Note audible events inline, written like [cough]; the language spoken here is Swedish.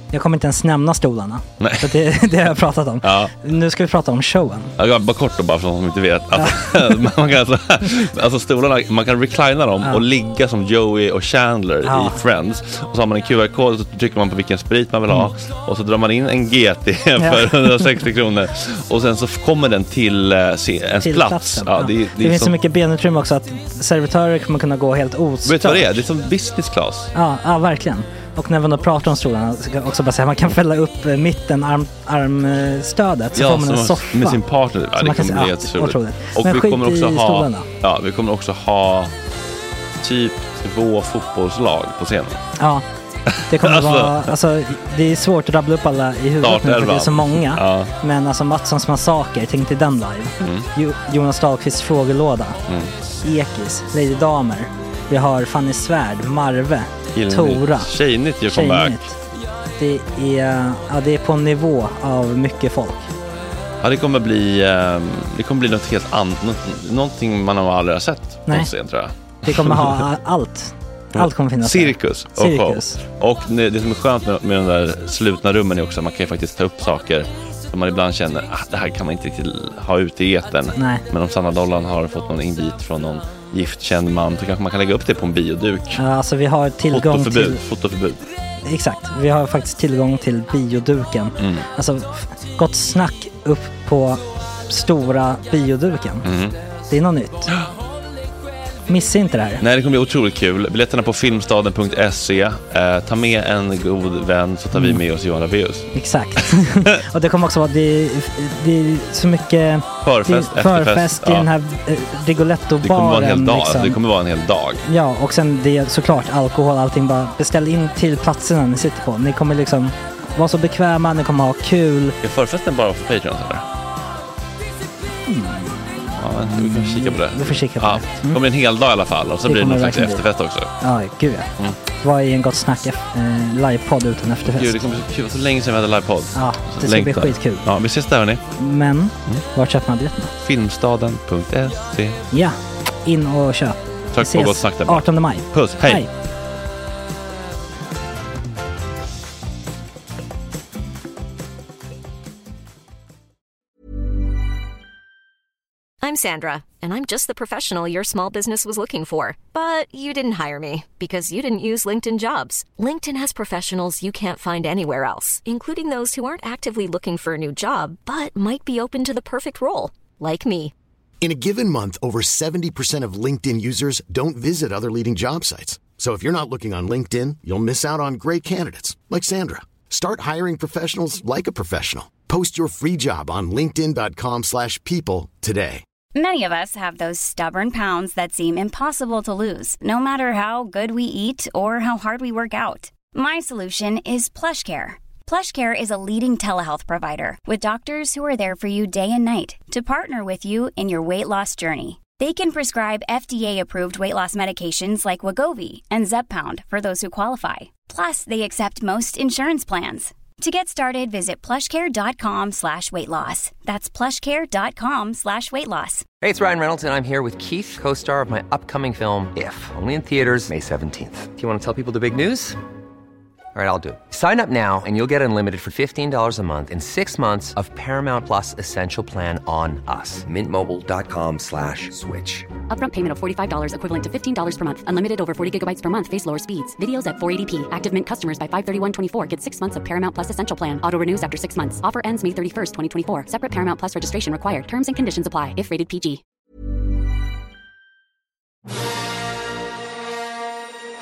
Jag kommer inte ens nämna stolarna. [laughs] Nej. För det, det har jag pratat om. [laughs] Ja, Nu ska vi prata om showen. jag går bara kort då bara för de som inte vet. Alltså, [laughs] man kan alltså, alltså stolarna, man kan reclina dem Ja. och ligga som Joey och Chandler Ja. i Friends. Och så har man en QR-kod och så trycker man på vilken sprit man vill ha. Mm. Och så drar man in en GT [laughs] för 160 kronor. Och sen så kommer den till eh, se- ens Till plats. platsen. Ja, Ja. det, är- det är finns så som- mycket benutrymme också att servitörer kommer kunna gå helt ostört. Vet du vad det är? Det är som business class. Ja, ja, verkligen. Och när vi ändå pratar om stolarna så kan jag också bara säga att man kan fälla upp eh, mitten arm, armstödet så Ja, får man en som- soffa. Med sin partner. Ja, Som det man kan kommer se- bli ja, jätteroligt. otroligt. Och Men vi skit kommer i också ha, stolarna. ja, vi kommer också ha typ två fotbollslag på scenen. Ja, det [laughs] kommer Alltså. vara, alltså, det är svårt att rabbla upp alla i huvudet nu för det är Startelvan. så många. Ja. Men alltså Mattssons massaker, tänk dig den live. Jo, Jonas Dahlqvists frågelåda, Mm. Ekis, Lady Damer. Vi har Fanny Svärd, Marve, Gillen- Tora, Tjejnytt gör comeback. Tjejnytt. Det är, ja, det är på en nivå av mycket folk. Ja, det kommer bli, eh, det kommer bli något helt annat. något- Någonting man aldrig har sett på Nej. en scen tror jag. Vi [laughs] kommer ha allt. Allt kommer finnas där. Cirkus och Cirkus. show. Och det det som är skönt med, med de där slutna rummen är också att man kan ju faktiskt ta upp saker som man ibland känner att ah, det här kan man inte riktigt ha ute i etern. Nej. Men om Sanna Dollan har fått någon invit från någon gift känd man så kanske man kan lägga upp det på en bioduk. Ja, Alltså vi har tillgång Fotoförbud. till, Fotoförbud. exakt, vi har faktiskt tillgång till bioduken. Mm. Alltså, f- gott snack upp på stora bioduken. Mm. Det är något nytt. [gasps] Missa inte det här. Nej, det kommer bli otroligt kul. Biljetterna på filmstaden.se. Eh, ta med en god vän så Mm. tar vi med oss Johan Rabaeus. Exakt. [laughs] och det kommer också vara, det är, det är så mycket det är Förfest, förfest efterfest. i Ja. den här eh, det kommer vara en Rigoletto-baren. hel dag. alltså, liksom. Det kommer vara en hel dag. Ja, och sen det är såklart alkohol allting. Bara beställ in till platserna ni sitter på. Ni kommer liksom vara så bekväma, ni kommer ha kul. Är förfesten bara för Patreons eller? Mm. Ja, vi kan kika på det. Vi får kika på Ja, det. det kommer bli en hel dag i alla fall och så Det blir det kommer någon slags verkligen bli. efterfest också. Mm. Ja, gud ja. Vad är en gott snack eh, livepodd utan efterfest? Gud, det kommer bli så kul. Det var så länge sedan vi hade livepodd. Ja, det ska Längtar. bli skitkul. Ja, vi ses där hörni. Men, Mm. vart köper man biljetterna? Filmstaden.se. Ja, in och köp. Vi Tack på gott snack där bara. 18 maj. Puss, hej! Hej. I'm Sandra, and I'm just the professional your small business was looking for. But you didn't hire me because you didn't use LinkedIn jobs. LinkedIn has professionals you can't find anywhere else, including those who aren't actively looking for a new job but might be open to the perfect role, like me. In a given month, over 70% of LinkedIn users don't visit other leading job sites. So if you're not looking on LinkedIn, you'll miss out on great candidates like Sandra. Start hiring professionals like a professional. Post your free job on linkedin.com/people slash people today. Many of us have those stubborn pounds that seem impossible to lose, no matter how good we eat or how hard we work out. My solution is PlushCare. PlushCare is a leading telehealth provider with doctors who are there for you day and night to partner with you in your weight loss journey. They can prescribe FDA-approved weight loss medications like Wagovi and Zepbound for those who qualify. Plus, they accept most insurance plans. To get started, visit plushcare.com slash weight loss. That's plushcare.com slash weight loss. Hey, it's Ryan Reynolds, and I'm here with Keith, co star of my upcoming film, If, only in theaters, May 17th. Do you want to tell people the big news? All right, I'll do it. Sign up now and you'll get unlimited for $15 a month and six months of Paramount Plus Essential Plan on us. Mintmobile.com slash switch. Upfront payment of $45 equivalent to $15 per month. Unlimited over 40 gigabytes per month. Face lower speeds. Videos at 480p. Active Mint customers by 531.24 get six months of Paramount Plus Essential Plan. Auto renews after six months. Offer ends May 31st, 2024. Separate Paramount Plus registration required. Terms and conditions apply if rated PG.